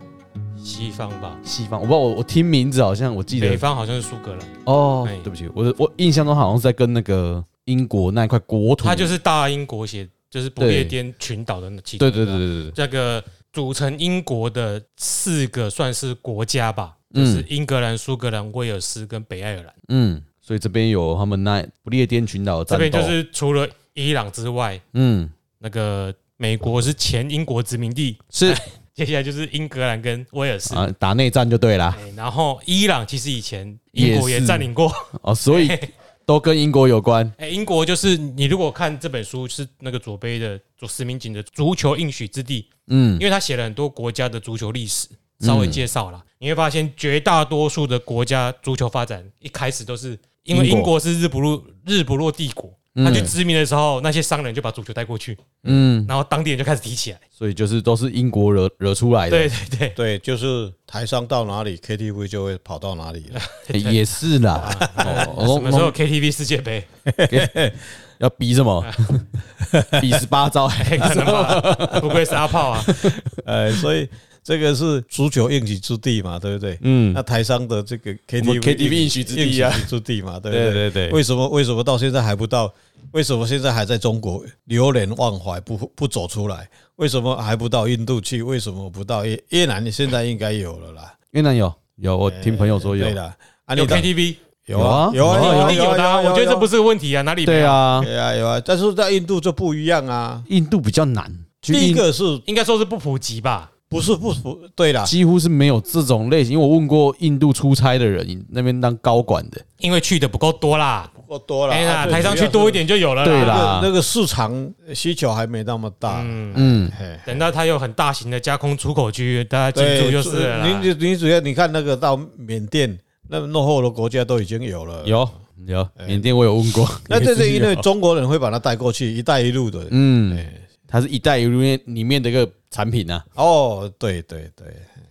西方吧，西方，我不知道，我我听名字好像我记北得方好像是苏格兰，哦哎。对不起，我的我印象中好像是在跟那个英国那一块国土，它就是大英国协，就是不列颠群岛的那其中对一个对对对对对，这个组成英国的四个算是国家吧，就嗯是英格兰、苏格兰、威尔斯跟北爱尔兰。嗯，所以这边有他们那不列颠群岛的这战边斗，就是除了伊朗之外，嗯那个美国是前英国殖民地，是接下来就是英格兰跟威尔斯。啊打内战就对啦哎然后伊朗其实以前英国也也是占领过，哦，所以都跟英国有关，哎，英国就是你如果看这本书是那个左杯的左石明景的《足球应许之地》，嗯因为他写了很多国家的足球历史，稍微介绍啦，你会发现绝大多数的国家足球发展一开始都是因为英国英国是日不落日不落帝国，他去殖民的时候，那些商人就把足球带过去，嗯，然后当地人就开始提起来。所以就是都是英国惹惹出来的对，对对，对，就是台商到哪里，KTV 就会跑到哪里了。哎也是啦，哦什么时候哦 KTV 世界杯？要比什么？比十八招，哎可能吧，不愧是阿炮啊！哎，所以这个是足球应许之地嘛，对不对？嗯那台商的这个 KTV KTV 应许之地啊应许之地嘛，对不对对？对对为什么为什么到现在还不到？为什么现在还在中国流连忘怀，不不走出来？为什么还不到印度去？为什么不到越越南？现在应该有了啦，越南有有，我听朋友说有对。啦。啊，有你到 KTV，有啊有有啊啊一啊定有的啊。啊我觉得这不是是个问题啊，哪里没有对？啊，有啊有啊，但是在印度就不一样啊。印度比较难，去第一印个是应该说是不普及吧？不是不不对啦，几乎是没有这种类型。因为我问过印度出差的人，那边当高管的，因为去的不够多啦。不够多啦。哎呀，啊台上去多一，点就有了。对对主啦要是那个那个市场需求还没那么大。嗯，嗯，嘿等到它有很大型的加工出口区，大家进驻对，就是了啦。你你主要你看那个到缅甸，那落后的国家都已经有了。，有有，缅甸我有问过，那这是因为有中国人会把它带过去，“一带一路”的。嗯，它是一带一路里面的一个产品啊，哦，对对对，